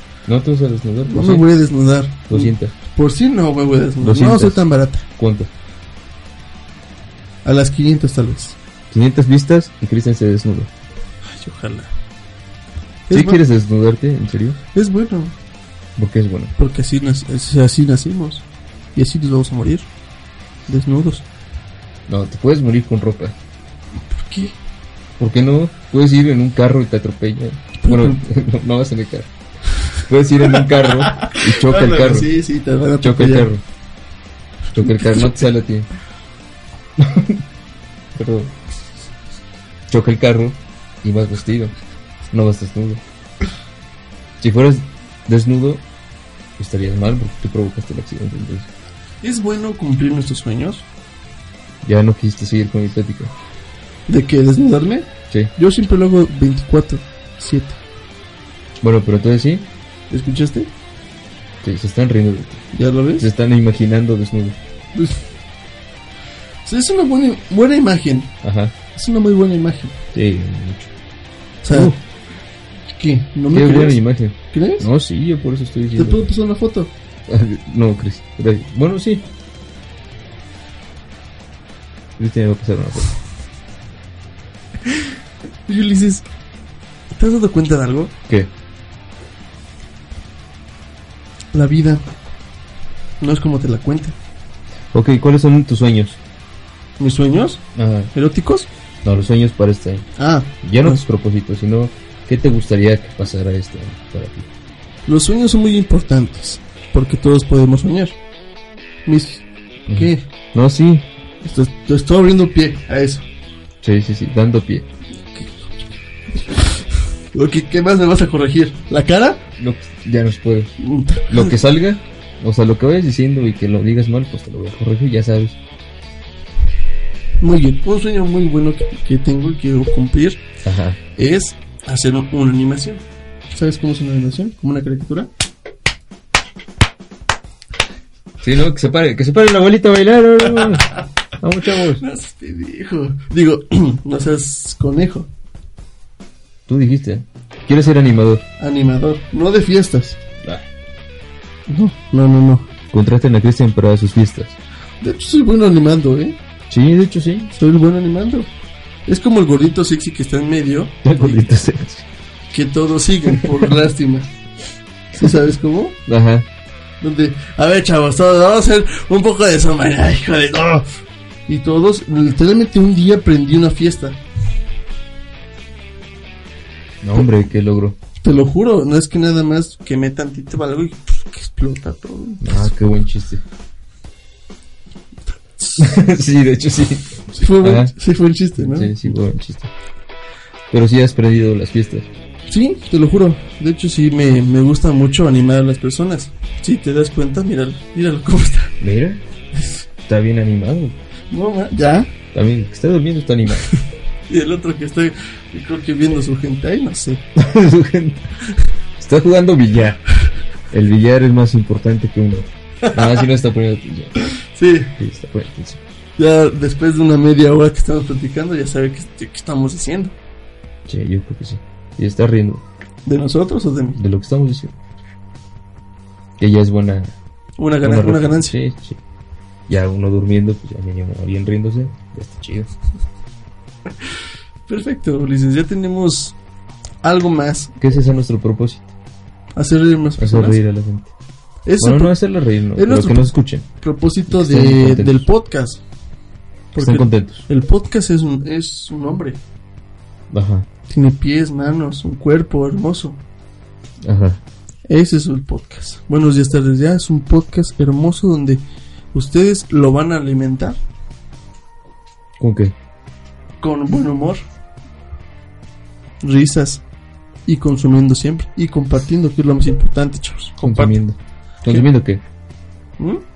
¿No te vas a desnudar? No me voy a desnudar. 200. Por si no me voy a desnudar. No 200. soy tan barata. ¿Cuánto? A las 500 tal vez. 500 vistas y Cristian se desnuda. Ay, ojalá. ¿Sí Es, bu- quieres desnudarte? ¿En serio? es bueno, Porque es bueno. porque así, nac- es- así nacimos. Y así nos vamos a morir. Desnudos. No, te puedes morir con ropa. ¿Por qué? ¿Por qué no? Puedes ir en un carro y te atropella. Bueno, no, no vas en el carro. Puedes ir en un carro y choca el carro. Sí, sí, te van a Choca el atropellar. carro. Choca el carro, no te sale a ti. Perdón. Choca el carro y vas vestido. No vas desnudo. Si fueras desnudo, estarías mal porque tú provocaste el accidente. Entonces, Es bueno cumplir nuestros sueños. ya no quisiste seguir con mi plática. ¿De que ¿Desnudarme? Sí. Yo siempre lo hago 24, 7. Bueno, pero entonces sí, ¿Escuchaste? Sí, se están riendo. de ti. ¿Ya lo ves? Se están imaginando desnudos. Sí, es una buena, buena imagen. Ajá. Es una muy buena imagen. Sí, mucho. O sea, Uh. ¿qué? ¿No Qué me buena crees? imagen. ¿Crees? No, sí, yo por eso estoy ¿Te puedo diciendo. Ah, pasar una foto? no, Chris. Gracias. Bueno, sí. Chris tiene que pasar una cosa. Y yo le dices, ¿te has dado cuenta de algo? ¿Qué? La vida no es como te la cuenta. Ok, ¿cuáles son tus sueños? ¿Mis sueños Ajá. eróticos? No, los sueños para este año. Ah, Ya no Ah. tus propósitos, sino qué te gustaría que pasara este año para ti. los sueños son muy importantes. Porque todos podemos soñar. Mis... ¿Qué? No, sí. Esto- te estoy abriendo pie a eso. Sí, sí, sí. Dando pie. ¿Qué, ¿Qué más me vas a corregir? ¿La cara? No, pues, ya nos puedes. Lo que salga, o sea, lo que vayas diciendo y que lo digas mal, pues te lo voy a corregir, ya sabes. Muy bien. Un sueño muy bueno que, que tengo y quiero cumplir Ajá. es hacer un- una animación. ¿Sabes cómo es una animación? ¿Como una caricatura? Sí, no, que se pare, que se pare la abuelita a bailar. órale. Vamos, chavos. No seas pendejo. Digo, no seas conejo. Tú dijiste, quiero ser animador. Animador. No de fiestas. Ah, No, no, no, no. Contraten a Cristian para sus fiestas. De hecho, soy bueno animando, ¿eh? Sí, de hecho sí. Soy bueno animando. Es como el gordito sexy que está en medio. Ya gordito se- Que todos siguen, por lástima. ¿Sí sabes cómo? Ajá. Donde, a ver, chavos, todos vamos a hacer un poco de sombra. hijo de no. Y todos, literalmente un día prendí una fiesta. No, hombre, qué logro. Te lo juro, no es que nada más quemé tantito algo y pff, que explota todo. Ah, qué buen chiste. sí, de hecho sí. Sí fue, buen, Ajá. sí fue el chiste, ¿no? Sí, sí, buen chiste. Pero sí has perdido las fiestas. Sí, te lo juro. De hecho, sí, me, me gusta mucho animar a las personas. Si te das cuenta, míralo, míralo cómo está. Mira, está bien animado. No, ma- ya. También, que está durmiendo está animado. Y el otro que está, yo creo que viendo su gente ahí, no sé. está jugando billar. El billar es más importante que uno. Ah, sí, no está poniendo atención. Sí, Sí, está poniendo atención. ya después de una media hora que estamos platicando, ya sabe qué, qué estamos haciendo. Sí, yo creo que sí. Y está riendo ¿De nosotros o de mí? de lo que estamos diciendo. Que ya es buena. Una, gana- buena una referencia. ganancia. Sí, sí. Ya uno durmiendo, pues ya mínimo alguien riéndose. Ya está chido. Perfecto, Ulises. Ya tenemos algo más. Que ese sea nuestro propósito. Hacer reír más Hacer personas. reír a la gente. Es Bueno, el pro- no hacerla reír, no. es Pero nuestro que nos escuchen. propósito Estén de- contentos. del podcast. Que estén Porque contentos. el podcast es un, es un hombre. Ajá. Tiene pies, manos, un cuerpo hermoso. Ajá. Ese es el podcast. Buenos días, tardes, ya. Es un podcast hermoso donde ustedes lo van a alimentar ¿Con qué? con buen humor, risas y consumiendo siempre. Y compartiendo, que es lo más importante, chavos. Comparten. Consumiendo. ¿Consumiendo qué? ¿Mm?